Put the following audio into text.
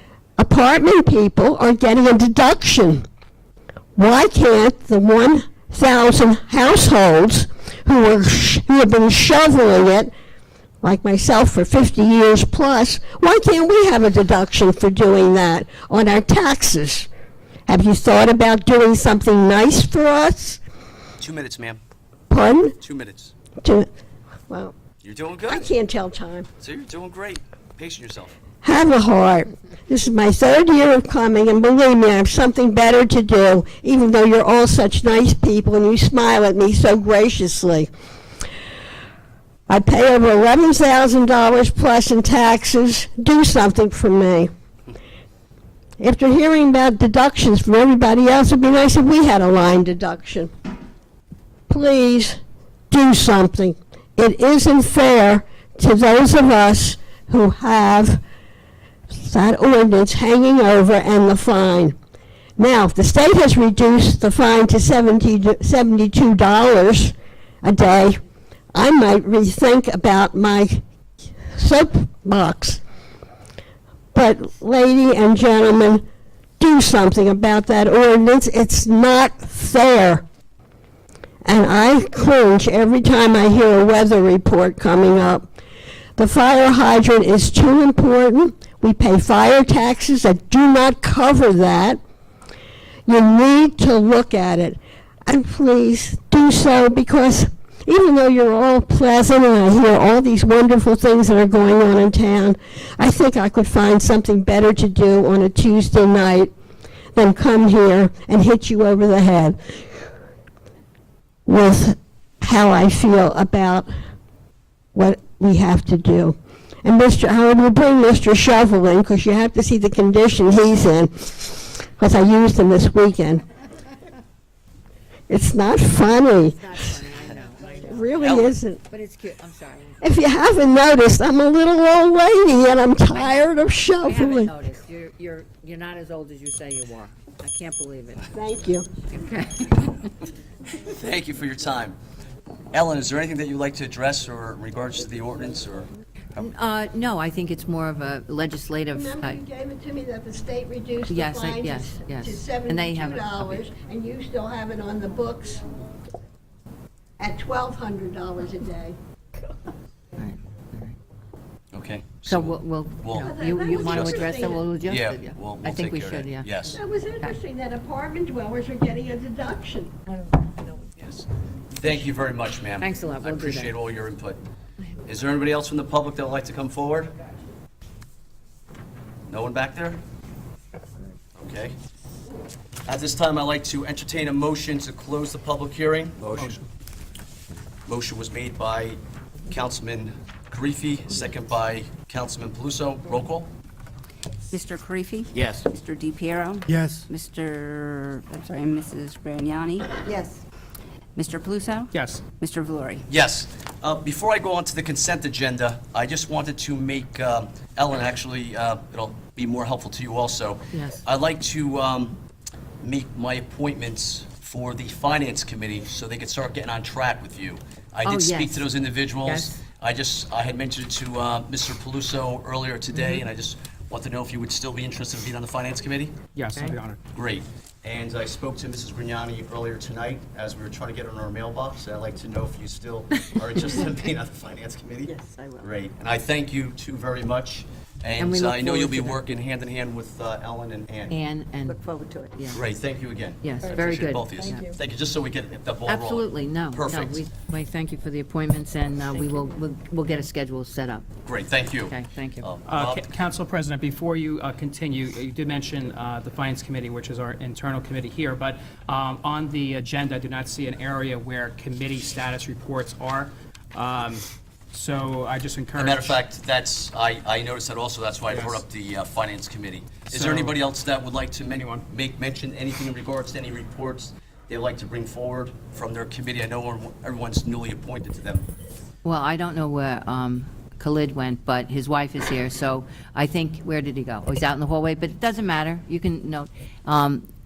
apartment people are getting a deduction. Why can't the 1,000 households who, are, sh- who have been shoveling it, like myself for 50 years plus, why can't we have a deduction for doing that on our taxes? Have you thought about doing something nice for us? Two minutes, ma'am. Pardon? Two minutes. To, well, You're doing I good. can't tell time. So you're doing great. Pace yourself. Have a heart. This is my third year of coming, and believe me, I have something better to do, even though you're all such nice people and you smile at me so graciously. I pay over $11,000 plus in taxes. Do something for me. After hearing about deductions from everybody else, it'd be nice if we had a line deduction. Please do something. It isn't fair to those of us who have that ordinance hanging over and the fine. Now, if the state has reduced the fine to 70 to $72 a day, I might rethink about my soapbox. But, lady and gentlemen, do something about that ordinance. It's not fair. And I cringe every time I hear a weather report coming up. The fire hydrant is too important. We pay fire taxes that do not cover that. You need to look at it. And please do so because even though you're all pleasant and I hear all these wonderful things that are going on in town, I think I could find something better to do on a Tuesday night than come here and hit you over the head with how I feel about what we have to do. And Mr., I will bring Mr. Shovel in, because you have to see the condition he's in, because I used him this weekend. It's not funny, Not funny, I know, I know. really Ellen. isn't. But it's cute, I'm sorry. If you haven't noticed, I'm a little old lady, and I'm tired of I haven't shoveling. noticed. You're, you're, you're not as old as you say you are. I can't believe it. Thank you. Okay. Thank you for your time. Ellen, is there anything that you'd like to address or in regards to the ordinance or? Uh, no, I think it's more of a legislative, Oh. Remember uh, you gave it to me that the state reduced the Yes, I- fine to yes, s- yes. to And they have seventy-two it, okay. dollars, and you still have it on the books at twelve hundred dollars a day. all right, all right. Okay. so we'll, we'll, We'll- no, you, That you was want to just- address it, we'll adjust Yeah, it, yeah. we'll, we'll I think take we care of should, that. yeah. Yes, That was interesting that apartment dwellers are getting a deduction. yes. Thank you very much, ma'am. Thanks a lot. I We'll do that. appreciate all your input. Is there anybody else from the public that would like to come forward? No one back there? Okay. At this time, I'd like to entertain a motion to close the public hearing. Motion. Motion was made by Councilman Karifi, second by Councilman Paluso. Roll call? Mr. Karifi? Yes. Mr. DePiero? Yes. Mr., I'm sorry, Mrs. Grignani? Yes. Mr. Paluso? Yes. Mr. Valori? Yes. Uh, Before I go on to the consent agenda, I just wanted to make um, Ellen, actually, uh, it'll be more helpful to you also. Yes. I'd like to um, make my appointments for the Finance Committee so they could start getting on track with you. I Oh, did speak yes. to those individuals. Yes. I just, I had mentioned it to uh, Mr. Paluso earlier Mm-hmm. today, and I just want to know if you would still be interested in being on the Finance Committee? Yes, I'd Okay. be honored. Great. And I spoke to Mrs. Grignani earlier tonight as we were trying to get her in our mailbox. I'd like to know if you still are interested in being on the Finance Committee? Yes, I will. Great. And I thank you two very much. And we uh, look I know you'll forward be to that. working hand in hand with uh, Ellen and Ann. And, and, forward to it. yeah. Great, thank you again. Yes, I very appreciate good. both of Thank you. you. Thank you, just so we get the ball rolling. Absolutely, no, no, Perfect. we, we thank you for the appointments, and uh, we will, we'll- we'll get a schedule set up. Great, thank you. Okay, thank you. Um, Uh, Bob? Ca- Council President, before you uh, continue, you did mention uh, the Finance Committee, which is our internal committee here, but um, on the agenda, I do not see an area where committee status reports are. Um, So I just As encourage. a matter of fact, that's, I, I noticed that also, that's why I brought Yes. up the uh, Finance Committee. Is there So- anybody else that would like to men- Anyone? make mention, anything in regards to any reports they'd like to bring forward from their committee? I know everyone- everyone's newly appointed to them. Well, I don't know where um, Khalid went, but his wife is here, so I think, where did he go? Oh, he's out in the hallway, but it doesn't matter, you can note. Um,